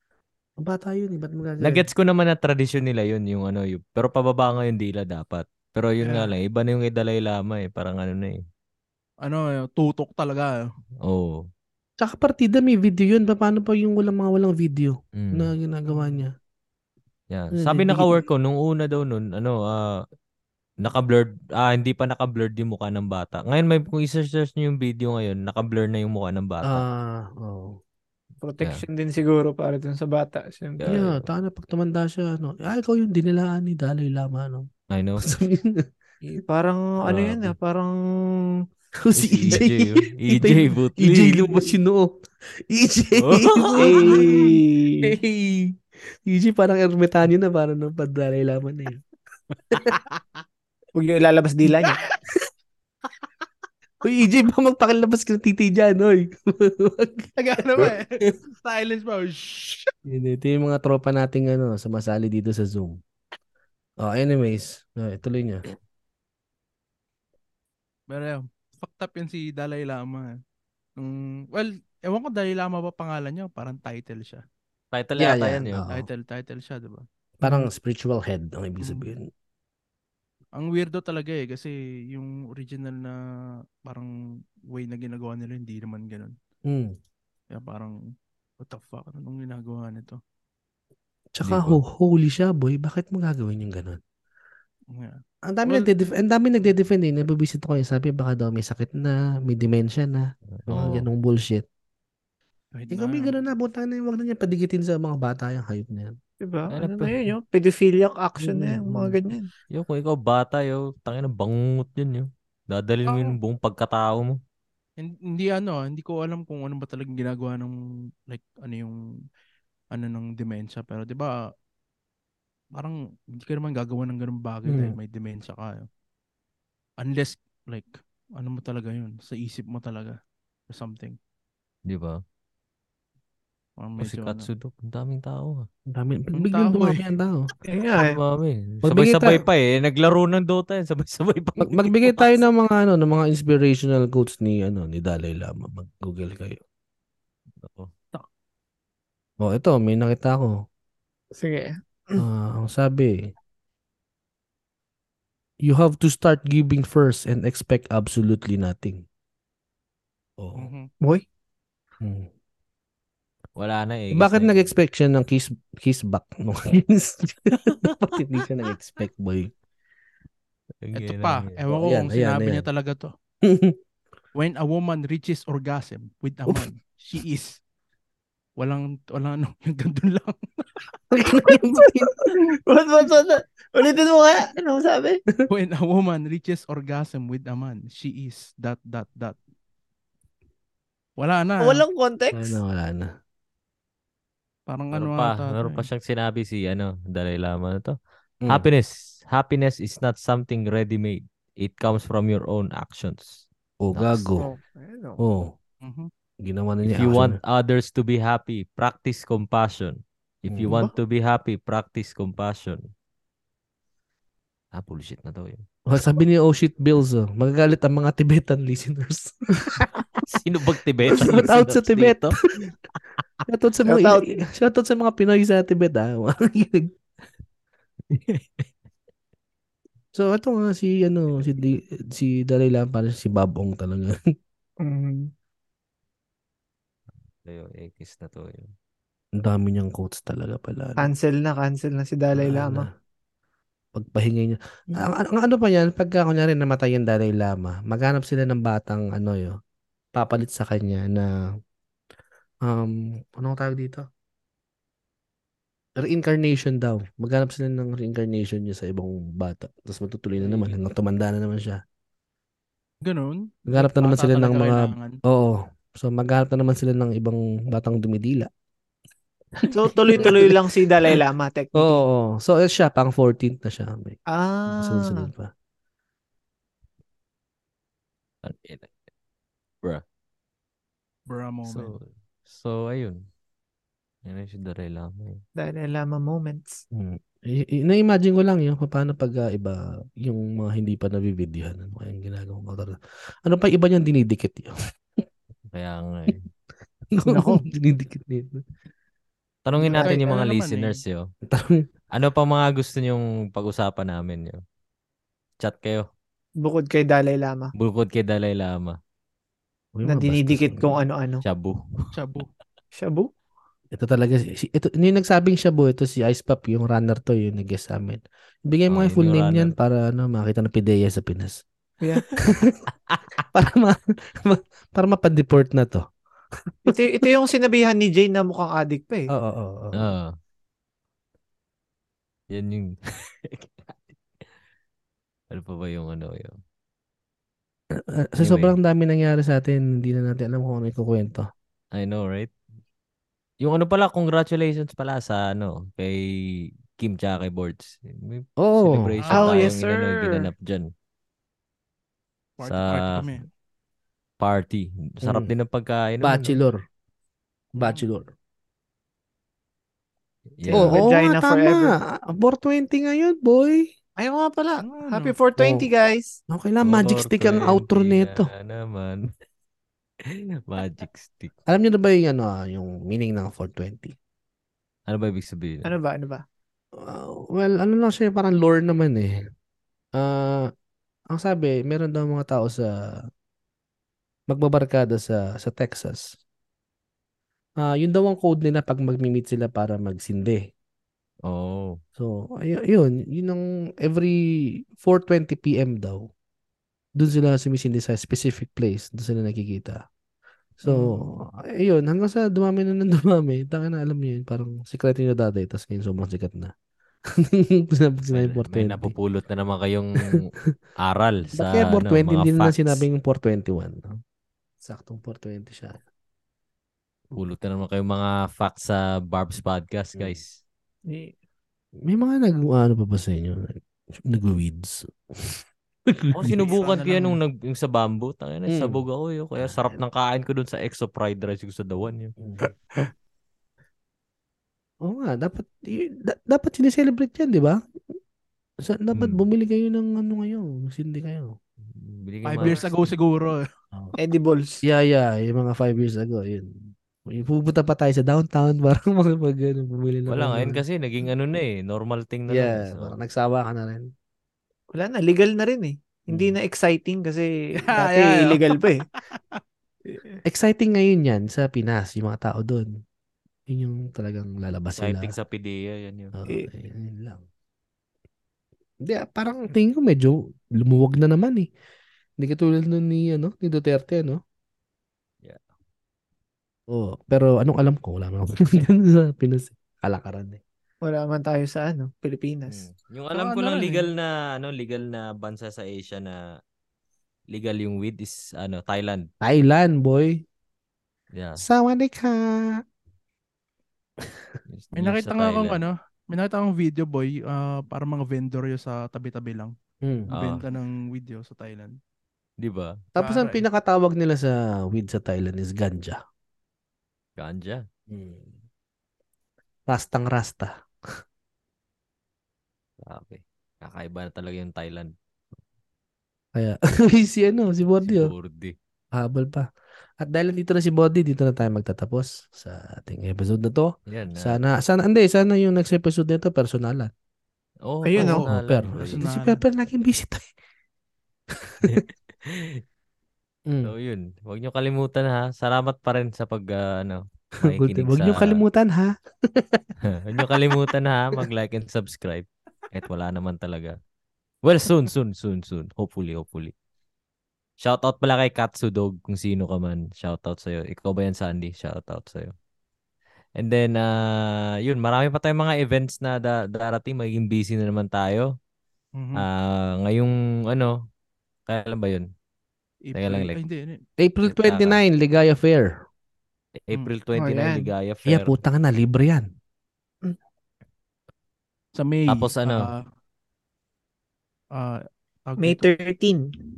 Ang Bata yun eh, ba't mo gagawin? Nagets ko naman na tradisyon nila yun, yung ano, yung, pero pababa nga yung dila dapat. Pero yun nga Yeah. lang, iba na yung kay Dalai Lama eh, parang ano na eh. Ano, eh, tutok talaga. eh. Oo. Tsaka partida may video yun. Pa- Paano pa yung walang mga walang video Oh. Mm. na ginagawa niya? yeah. ano, Sabi di- na ka-work ko, nung una daw nun, ano, ah, naka-blurred, ah, hindi pa naka-blurred yung mukha ng bata. Ngayon, may, kung isa-search nyo yung video ngayon, naka-blur na yung mukha ng bata. Ah, oo. Protection din siguro para dun sa bata. Siyempre. Yeah. yeah, taka na pag tumanda siya, ano, ah, ikaw yung dinilaan ni Dalai Lama, ano. I know. Sabi niya, Eh, Parang ano Grabe. yan ah, parang "Ako si E E EJ. oh. EJ, Butli. EJ lumabas yung noo. EJ. Ah! Oh. hey, Hey. EJ parang ermitanyo na, parang nung pag Dalai Lama na yun. huwag niyo ilalabas eh. dila niya. Uy, EJ, ba magpakilabas ka ng titi dyan, oy. Nagano ba eh. Silence ba? Shhh! Yun, ito yung mga tropa nating ano, sumasali dito sa Zoom. Oh, anyways, oh, ituloy niya. Pero yun, fucked up yun si Dalai Lama. eh. Nung, well, ewan ko Dalai Lama ba pangalan niya? Parang title siya. Title Yeah, yata yeah, yan yun. oo. Title, title siya, di ba? Hmm. Parang spiritual head ang ibig Mm. sabihin. Ang weirdo talaga eh kasi yung original na parang way na ginagawa nila hindi naman ganun. Mm. Kaya parang what the fuck anong ginagawa nito? Tsaka Hindi ko- ho, holy siya, boy. Bakit mo gagawin yung ganun? Yeah. Ang dami Well- nagde-def- ang dami nagde-defend eh. Nabibisit ko yung sabi baka daw may sakit na, may dementia na, mga Oo. ganong bullshit. Kahit Ikaw Eh, may ganun na, buta na yun. Huwag na niya padikitin sa mga bata yung hype na yan. Diba? Ano Ano, pa? na yun, yung pedophiliac action na yung mga Mm. ganyan. Yo, kung ikaw bata, yo, tangin na bangungot yun, yo. Dadalhin mo Oo. yun yung buong pagkatao mo. Hin- Hindi ano, ah, hindi ko alam kung ano ba talagang ginagawa ng like ano yung ano ng dementia pero 'di ba parang hindi ka naman gagawa ng ganung bagay dahil Mm. may dementia ka. eh. Unless like ano mo talaga 'yun, sa isip mo talaga or something. Di ba? Parang O si medyo ano. Katsudo, ang daming tao. ah. Ang dami. Ang Biglang tao, dumami eh. ang tao. Yun nga eh. Mami, Magbigay sabay-sabay tayo- pa eh. Naglaro ng Dota yan, sabay-sabay pa. Mag- magbigay tayo ng mga ano, ng mga inspirational quotes ni ano ni Dalai Lama. Mag-google kayo. Ako. Oh, ito, may nakita ako. Sige. Ah, ang sabi, you have to start giving first and expect absolutely nothing. Oh. Mhm. Boy. Hmm. Wala na eh. Guess Bakit na- nag-expect siya ng kiss, kiss back? No, kiss. Dapat hindi siya nag-expect, boy. Ito Yun pa, lang yun. ewan ko Oh, yan, kung ayan, sinabi ayan. niya talaga to. When a woman reaches orgasm with a Oof. man, she is. Walang, walang ano, yung gandun lang. What, what, what, what? Ulitin mo nga. Ano sabi? When a woman reaches orgasm with a man, she is dot, dot, dot. Wala na. Oh, Walang wala context. na, wala na. Parang ano Meron pa, ata. meron pa eh. siyang sinabi si ano, Dalai Lama na to. Mm. Happiness. Happiness is not something ready-made. It comes from your own actions. O, Oh, gago. ayun, oh. Oh, Mhm. ginawa na niya. If you action want na. others to be happy, practice compassion. If you Mm. Hmm? want to be happy, practice compassion. Ah, bullshit na daw yun. Oh, sabi ni Oh Shit Bills, oh, magagalit ang mga Tibetan listeners. Eh, Sino bang Tibet? Shout out sa Tibet. Dito? Shoutout sa mga, Shoutout. shoutout sa mga Pinoy sa Tibet, ah. So ito nga si ano si Di- si Dalai Lama para si Babong talaga. Mm. Ayun, eh, kiss na to yun. Ang dami niyang quotes talaga pala. ano. Cancel na, cancel na si Dalai Wala Lama. na. Pagpahingay niya. Ang, ang, ang ano pa yan, pagka kunyari namatay yung Dalai Lama, maghanap sila ng batang ano yo, papalit sa kanya na um, anong tawag dito? Reincarnation daw. Maghanap sila ng reincarnation niya sa ibang bata. Tapos matutuloy na naman hanggang tumanda na naman siya. Ganun. Maghanap na naman Bata sila ng talaga ah. mga kailangan. Oo. So maghanap na naman sila ng ibang batang dumidila. So, tuloy-tuloy lang si Dalai Lama. Tech. Oo. oo. So eh, siya, pang 14th na siya. May Ah. sunod-sunod pa. Ang ina. Bra moment. So, so, ayun. Yan yung si Dalai Lama. eh. Dalai Lama moments. Mm. I- i- Na-imagine ko lang yun, paano pag ah, iba, yung mga hindi pa nabibidyohan, ano kaya yung ginagawa ko talaga. Ano pa iba niyang dinidikit yun? Kaya nga eh. Nako. dinidikit niya. Tanungin natin Kahit yung ano mga naman eh. listeners yo. Tarang, Ano pa mga gusto niyong pag-usapan namin yo? Chat kayo. Bukod kay Dalai Lama. Bukod kay Dalai Lama. uy, Na mabastos dinidikit na. kung ano-ano. Shabu. Shabu. Shabu? Ito talaga, si, si- ito, yung nagsabing siya bo, ito si Ice Pop, yung runner to, yung nag-guest sa amin. Bigay mo Ah, nga yung full yun yung name niyan runner. para ano, makita ng pideya sa Pinas. Yeah. para ma, ma- para mapadeport na to. Ito, ito yung sinabihan ni Jane na mukhang addict pa eh. Oo, oo, oo. Ah. Yan yung... ano pa ba yung ano yun? Ah, Sa Anyway. sobrang dami nangyari sa atin, hindi na natin alam kung ano ikukwento. I know, right? Yung ano pala, congratulations pala sa ano, kay Kim tsaka kay Boards. May Oo. celebration Oh, tayong yes, inano, sir. ginanap dyan. Sa- Party, party kami. Party. Sarap Mm. din ng pagkain. ano? naman, no? Bachelor. Bachelor. Yeah. Oo, oo Vagina nga, forever. tama. 420 ngayon, boy. Ayaw nga pala. Ano, Happy ano? 420 guys. Okay lang, ah, magic stick ang outro 420 nito. na naman. magic stick. Alam niyo na ba yung, ano, ah, yung meaning ng 420? Ano ba ibig sabihin? Ano ba? Ano ba? Ah, Uh, well, ano lang siya, parang lore naman eh. Ah, ang sabi, meron daw mga tao sa magbabarkada sa sa Texas. Ah, yun daw ang code nila pag magmi-meet sila para magsindi. Oh. So, ay- yun, yun ang every 4:20 PM daw. Doon sila sumisindi sa specific place, doon sila nakikita. So, Hmm. ayun, hanggang sa dumami na ng dumami, taka na alam niyo yun, parang sikreto nyo dati, tapos ngayon sobrang sikat na. Sinabi May, sinabi may 420. napupulot na naman kayong aral sa Bakit kaya ano, 420, mga hindi na facts. sinabing 421. No? Saktong 420 siya. Pulot na naman kayong mga facts sa Barb's Podcast, Hmm. Mm. guys. Eh, may mga nag, ano pa ba sa inyo? Nag-weeds. Ako Oh, sinubukan Sana Hmm. ko yan lang. nung, nag, yung sa bamboo. Tangin na, Mm. sabog ako yun. Kaya sarap ng kain ko dun sa exo fried rice ko sa dawan yun. Hmm. Oo nga, dapat, y- da- dapat sineselebrate yan, di ba? Sa, dapat Mm. bumili kayo ng ano ngayon, hindi kayo. Bili kayo Five mga- years ago siguro. Edibles. Yeah, yeah, yung mga five years ago, yun. Yung Pupunta pa tayo sa downtown, parang mga mag, ano, bumili na. Wala, kayo ngayon ng- kasi naging ano na eh. Normal thing na Yeah, lang. eh. So, parang nagsawa ka na rin. Wala na, legal na rin eh. Hindi Mm. na exciting kasi dati yeah, yeah. illegal pa eh. Exciting ngayon yan sa Pinas, yung mga tao doon. Yun yung talagang lalabas sila. exciting sa PDEA, yan yun. Oo, Eh. ayun, yun lang. Hindi, ah, parang tingin ko medyo lumuwag na naman eh. Hindi katulad nun ni, ano, ni Duterte, ano? Yeah. Oo, pero anong alam ko? Wala naman ako ganun sa Pinas. eh. Kalakaran eh. Wala man tayo sa ano, Pilipinas. Mm. Yung alam Saka ko ano lang rin eh. legal na ano legal na bansa sa Asia na legal yung weed is ano Thailand. Thailand, boy. Ah. Yeah. Sawadika. May Yung sa nakita nga akong Thailand. ano, may nakita akong video boy, ah, para mga vendor yun sa tabi-tabi lang. Mm. Ah. Benta ng video sa Thailand. 'Di ba? Tapos para ang eh. pinakatawag nila sa weed sa Thailand is ganja. Ganja. Hmm. Rastang rasta. Okay. Kakaiba na talaga yung Thailand. Kaya, si ano, si Bordy, Si oh. Bordy. Habol pa. At dahil dito na si Bordy, dito na tayo magtatapos sa ating episode na to. Yan. ah. na. Sana, sana, hindi, sana yung next episode nito personalan. Oh, Ayun, personalan, oh. Oh, pero, boy. si, Personalan. si Pepper laging busy tayo. Mm. so, yun. Huwag niyo kalimutan ha. Salamat pa rin sa pag ah, ano. Good. makikinig Huwag sa- niyo kalimutan ha. Huwag niyo kalimutan ha. Mag-like and subscribe. At wala naman talaga. Well, soon, soon, soon, soon. Hopefully, hopefully. Shoutout pala kay Katsu Dog kung sino ka man. Shoutout sa'yo. Ikaw ba yan, Sandy? Shoutout sa'yo. And then, ah, yun, marami pa tayong mga events na da- darating. Magiging busy na naman tayo. Hmm. Mhm. Ah, ngayong, ano, kaya lang ba yun? teka lang, April- like- ay, hindi, hindi. April 29, Ligaya Fair. April Oh, 29, yan. Ligaya Iya, Fair. puta ka na, libre yan. Sa May. Tapos ano? ah, ah, tawag May dito? 13,